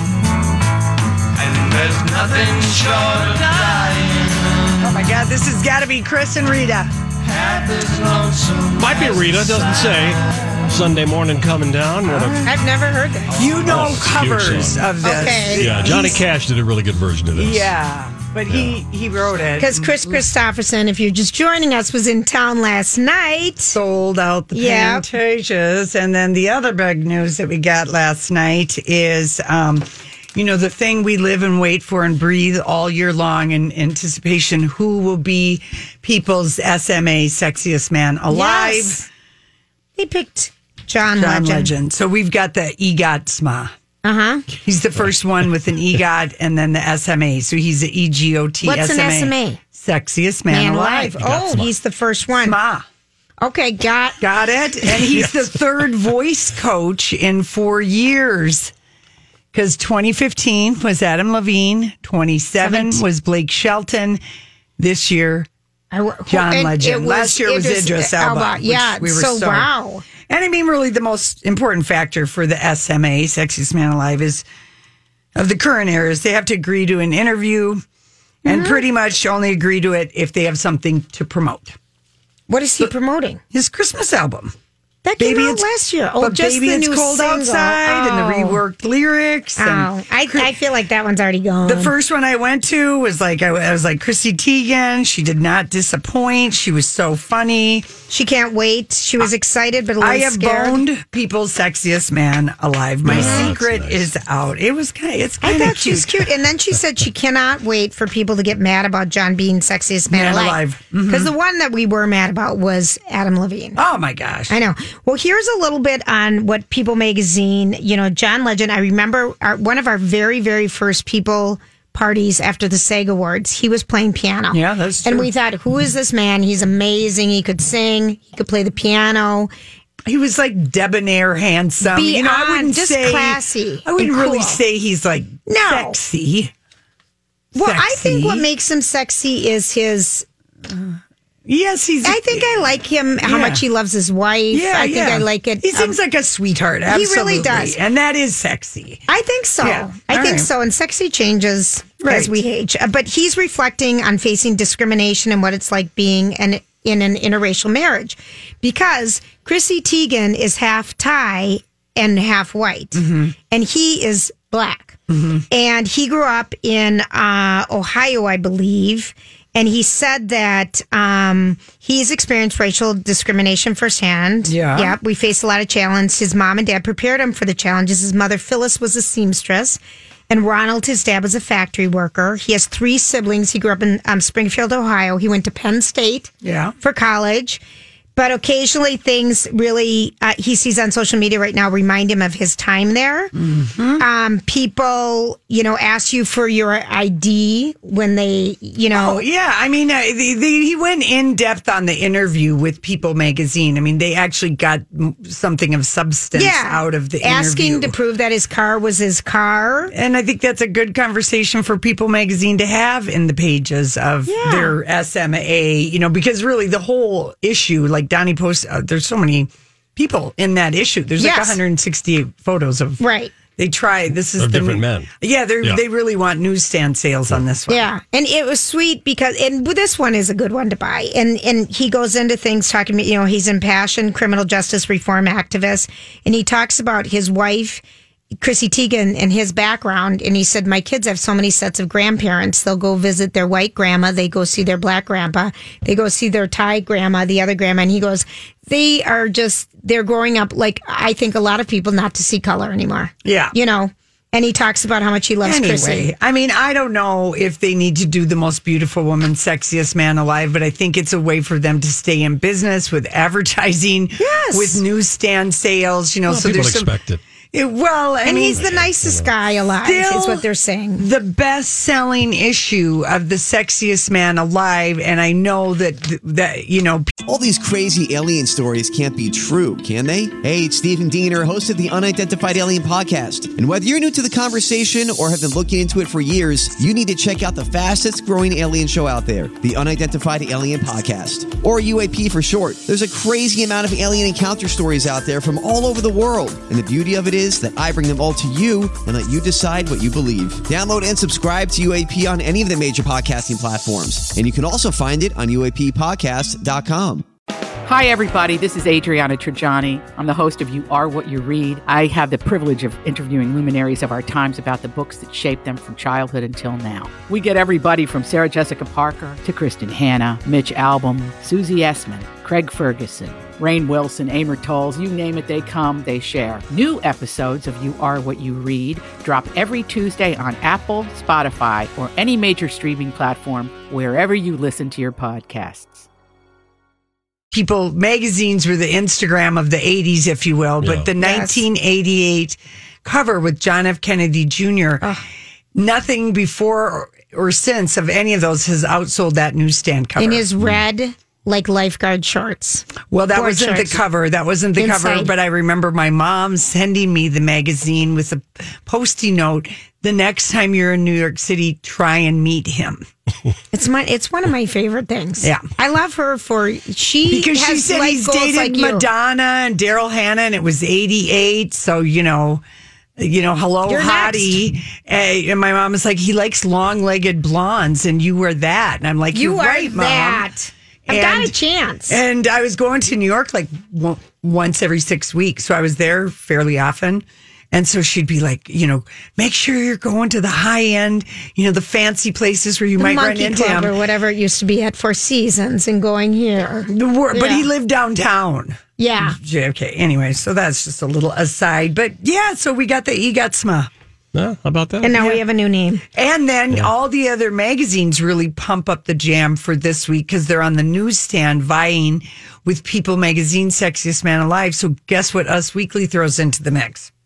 And there's nothing short of dying. Oh my God, this has got to be Chris and Rita. Half as lonesome Might be as Rita, the doesn't say. Sunday morning coming down. What a, I've never heard that. You know it's a Oh, huge covers song. of this. Okay. yeah, Johnny Cash did a really good version of this. Yeah, but he he wrote it. Because Chris Christopherson, if you're just joining us, was in town last night. sold out the Yep. Pantages. And then the other big news that we got last night is, um, you know, the thing we live and wait for and breathe all year long in anticipation who will be people's SMA sexiest man alive. Yes. They picked John, John Legend. Legend. So we've got the E EGOT SMA. Uh huh. He's the first one with an E EGOT and then the SMA. So he's E an EGOT What's an SMA. SMA? Sexiest man, Man alive. alive. Oh, he's the first one. Ma. Okay, got. Got it. And he's the third voice coach in four years. Because 2015 was Adam Levine, 27 was Blake Shelton. This year, I w- who- John and Legend. it Last year was Idris Elba. which yeah. we were so, wow. And I mean, really, the most important factor for the SMA, Sexiest Man Alive, is of the current era is they have to agree to an interview and Mm-hmm. pretty much only agree to it if they have something to promote. What is he promoting? His Christmas album. That came Baby, out it's last year. Oh, but just baby, the it's new cold single. outside, and the Oh. reworked lyrics. Oh, And I, I feel like that one's already gone. the first one I went to was like I, I was like Chrissy Teigen. She did not disappoint. She was so funny. she can't wait. She was excited, but a little I have scared. boned people's sexiest man alive. My secret is out. It was kind. It's I kind thought of she was cute. cute, and then she said she cannot wait for people to get mad about John being sexiest man, Man Mm-hmm. alive. Because the one that we were mad about was Adam Levine. Oh my gosh! I know. Well, here's a little bit on what People Magazine, you know, John Legend. I remember our, one of our very, very first People parties after the SAG Awards. He was playing piano. Yeah, that's And true. we thought, who is this man? He's amazing. He could sing. He could play the piano. He was like debonair, handsome. you know, I Beyond, wouldn't just say classy I wouldn't and really cool. say he's like No. sexy. Well, I think what Sexy. makes him sexy is his. Yes, he's. I think I like him. How Yeah. much he loves his wife. Yeah, I think yeah. I like it. He um, seems like a sweetheart. really Absolutely. does. and that is sexy. I think so. Yeah. I All think right. so. And sexy changes Right. as we age. Uh, But he's reflecting on facing discrimination and what it's like being an in an interracial marriage because Chrissy Teigen is half Thai and half white, Mm-hmm. and he is black. And he grew up in uh, Ohio, I believe. And he said that um, he's experienced racial discrimination firsthand. Yeah. Yep. We faced a lot of challenges. His mom and dad prepared him for the challenges. His mother, Phyllis, was a seamstress, and Ronald, his dad, was a factory worker. He has three siblings. He grew up in um, Springfield, Ohio. He went to Penn State Yeah. for college. But occasionally, things really uh, he sees on social media right now remind him of his time there. Mm-hmm. Um, people, you know, ask you for your ID when they, you know, Oh yeah, I mean, uh, the, the, he went in depth on the interview with People Magazine. I mean, they actually got mm, something of substance out of the asking interview. to prove that his car was his car. and I think that's a good conversation for People Magazine to have in the pages of their SMA, you know, because really the whole issue, like Donnie Post, uh, there's so many people in that issue. There's like Yes. 168 photos of Right. They try. This is Of the different men. Yeah, they Yeah. they really want newsstand sales on this one. Yeah, and it was sweet because and this one is a good one to buy. And and he goes into things talking about you know he's impassioned criminal justice reform activist, and he talks about his wife. Chrissy Teigen and his background, and he said, "My kids have so many sets of grandparents. They'll go visit their white grandma, they go see their black grandpa, they go see their Thai grandma, the other grandma." And he goes, "They are just they're growing up like I think a lot of people not to see color anymore. Yeah. you know, and he talks about how much he loves Chrissy. Anyway, I mean, I don't know if they need to do the most beautiful woman, sexiest man alive, but I think it's a way for them to stay in business with advertising, Yes. with newsstand sales. You know, so people there's some. expect it. It- well, I And mean, he's the nicest guy alive, is still what they're saying. The best selling issue of the sexiest man alive, and I know that that you know All these crazy alien stories can't be true, can they? Hey, it's Stephen Diener, host of the Unidentified Alien Podcast. And whether you're new to the conversation or have been looking into it for years, you need to check out the fastest growing alien show out there, the Unidentified Alien Podcast, or UAP for short. There's a crazy amount of alien encounter stories out there from all over the world. And the beauty of it is that I bring them all to you and let you decide what you believe. Download and subscribe to UAP on any of the major podcasting platforms. And you can also find it on UAPpodcast.com. Hi, everybody. This is Adriana Trajani. I'm the host of You Are What You Read. I have the privilege of interviewing luminaries of our times about the books that shaped them from childhood until now. We get everybody from Sarah Jessica Parker to Kristen Hanna, Mitch Albom, Susie Essman, Craig Ferguson, Rain Wilson, Amor Tolls, you name it, they come, they share. New episodes of You Are What You Read drop every Tuesday on Apple, Spotify, or any major streaming platform wherever you listen to your podcasts. people magazines were the Instagram of the 80s, if you will, Yeah. but the 1988 cover with John F. Kennedy Jr. Nothing before or since of any of those has outsold that newsstand cover. In his red, like lifeguard shorts. well, that board wasn't shorts. the cover. That wasn't the cover, Inside. but I remember my mom sending me the magazine with a posty note. The next time you're in New York City, try and meet him. It's my it's one of my favorite things. Yeah. I love her for she Because she has said life he's goals dated like you. Madonna and Daryl Hannah, and it was '88. So you know, you know, hello You're hottie. Eh, and my mom is like, he likes long-legged blondes, and you were that. And I'm like, You You're are right, mom. that. I've got And- a chance. And I was going to New York like w- once every six weeks, so I was there fairly often. And so she'd be like, you know, make sure you're going to the high end, you know, the fancy places where you The might run Monkey into Club or him. whatever it used to be at Four Seasons and going here. The wor- But he Yeah. lived downtown. Yeah. JFK. Anyway, so that's just a little aside. But yeah, so we got the E EGOTSMA. Yeah, how about that? And now we have a new name. And then all the other magazines really pump up the jam for this week because they're on the newsstand vying with People Magazine, Sexiest Man Alive. So guess what Us Weekly throws into the mix?